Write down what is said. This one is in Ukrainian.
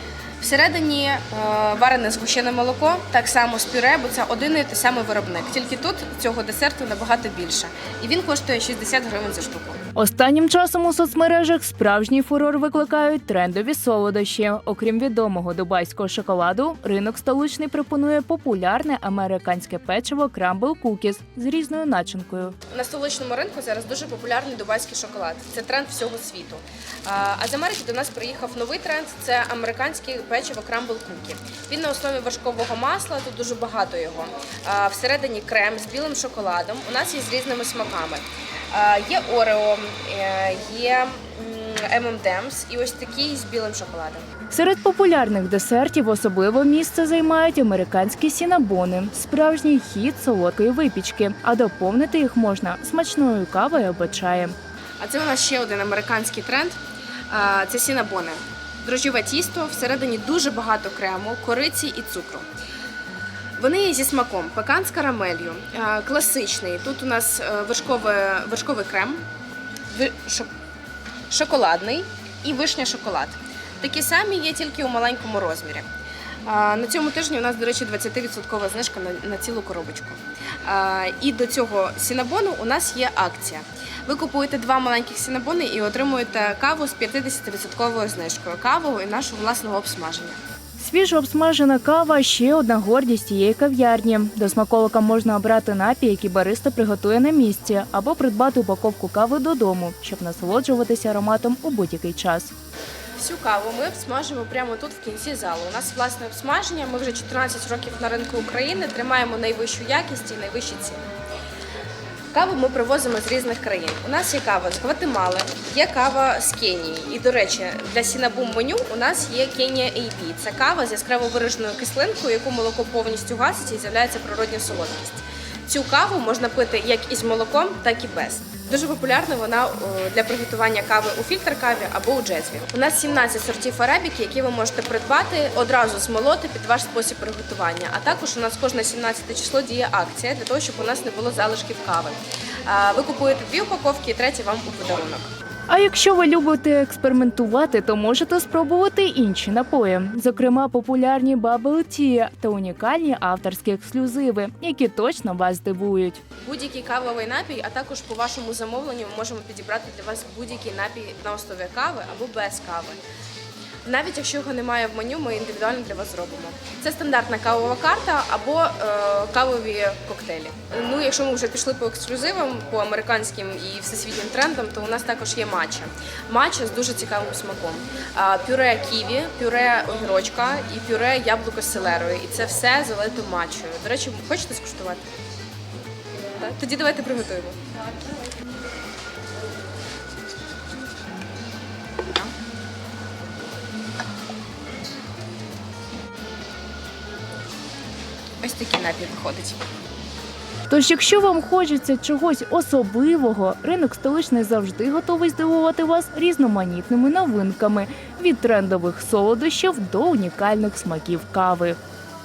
Всередині е, варене згущене молоко, так само з пюре, бо це один і той самий виробник. Тільки тут цього десерту набагато більше. І він коштує 60 гривень за штуку. Останнім часом у соцмережах справжній фурор викликають трендові солодощі. Окрім відомого дубайського шоколаду, ринок столичний пропонує популярне американське печиво Crumble Cookies з різною начинкою. На столичному ринку зараз дуже популярний дубайський шоколад. Це тренд всього світу. А з Америки до нас приїхав новий тренд це американське печиво Crumble Cookie. Він на основі вершкового масла, тут дуже багато його. Всередині крем з білим шоколадом. У нас є з різними смаками. Є Орео, є м, M&M's і ось такий з білим шоколадом. Серед популярних десертів особливо місце займають американські сінабони, справжній хід солодкої випічки, а доповнити їх можна смачною кавою або чаєм. А це у нас ще один американський тренд. Це сінабони. Дрожжове тісто, всередині дуже багато крему, кориці і цукру. Вони є зі смаком пекан з карамелью, класичний. Тут у нас е, вершковий, вершковий крем, шоколадний і вишня шоколад. Такі самі є тільки у маленькому розмірі. На цьому тижні у нас, до речі, 20% знижка на, цілу коробочку. І до цього сінабону у нас є акція. Ви купуєте два маленьких сінабони і отримуєте каву з 50% знижкою. Каву і нашого власного обсмаження. Свіжо обсмажена кава ще одна гордість цієї кав'ярні. До смаколика можна обрати напій, який бариста приготує на місці, або придбати упаковку кави додому, щоб насолоджуватися ароматом у будь-який час. Всю каву ми обсмажимо прямо тут в кінці залу. У нас власне обсмаження. Ми вже 14 років на ринку України тримаємо найвищу якість і найвищі ціни. Каву ми привозимо з різних країн. У нас є кава з Гватемали, є кава з Кенії. І, до речі, для сінабум меню у нас є Кенія AP. Це кава з яскраво вираженою кислинкою, яку молоко повністю гасить і з'являється природня солодкість. Цю каву можна пити як із молоком, так і без. Дуже популярна вона е, для приготування кави у фільтр каві або у джезві. У нас 17 сортів арабіки, які ви можете придбати одразу змолоти під ваш спосіб приготування. А також у нас кожне 17 число діє акція для того, щоб у нас не було залишків кави. Ви купуєте дві упаковки, і третя вам у подарунок. А якщо ви любите експериментувати, то можете спробувати інші напої, зокрема популярні Bubble та унікальні авторські ексклюзиви, які точно вас здивують. Будь-який кавовий напій, а також по вашому замовленню ми можемо підібрати для вас будь-який напій на основі кави або без кави. Навіть якщо його немає в меню, ми індивідуально для вас зробимо. Це стандартна кавова карта або е, кавові коктейлі. Ну, якщо ми вже пішли по ексклюзивам, по американським і всесвітнім трендам, то у нас також є матча. Матча з дуже цікавим смаком. А, пюре ківі, пюре огірочка і пюре яблуко з селерою. І це все залито матчою. До речі, хочете скуштувати? Тоді давайте приготуємо. Ось такий напій виходить. Тож, якщо вам хочеться чогось особливого, ринок столичний завжди готовий здивувати вас різноманітними новинками від трендових солодощів до унікальних смаків кави.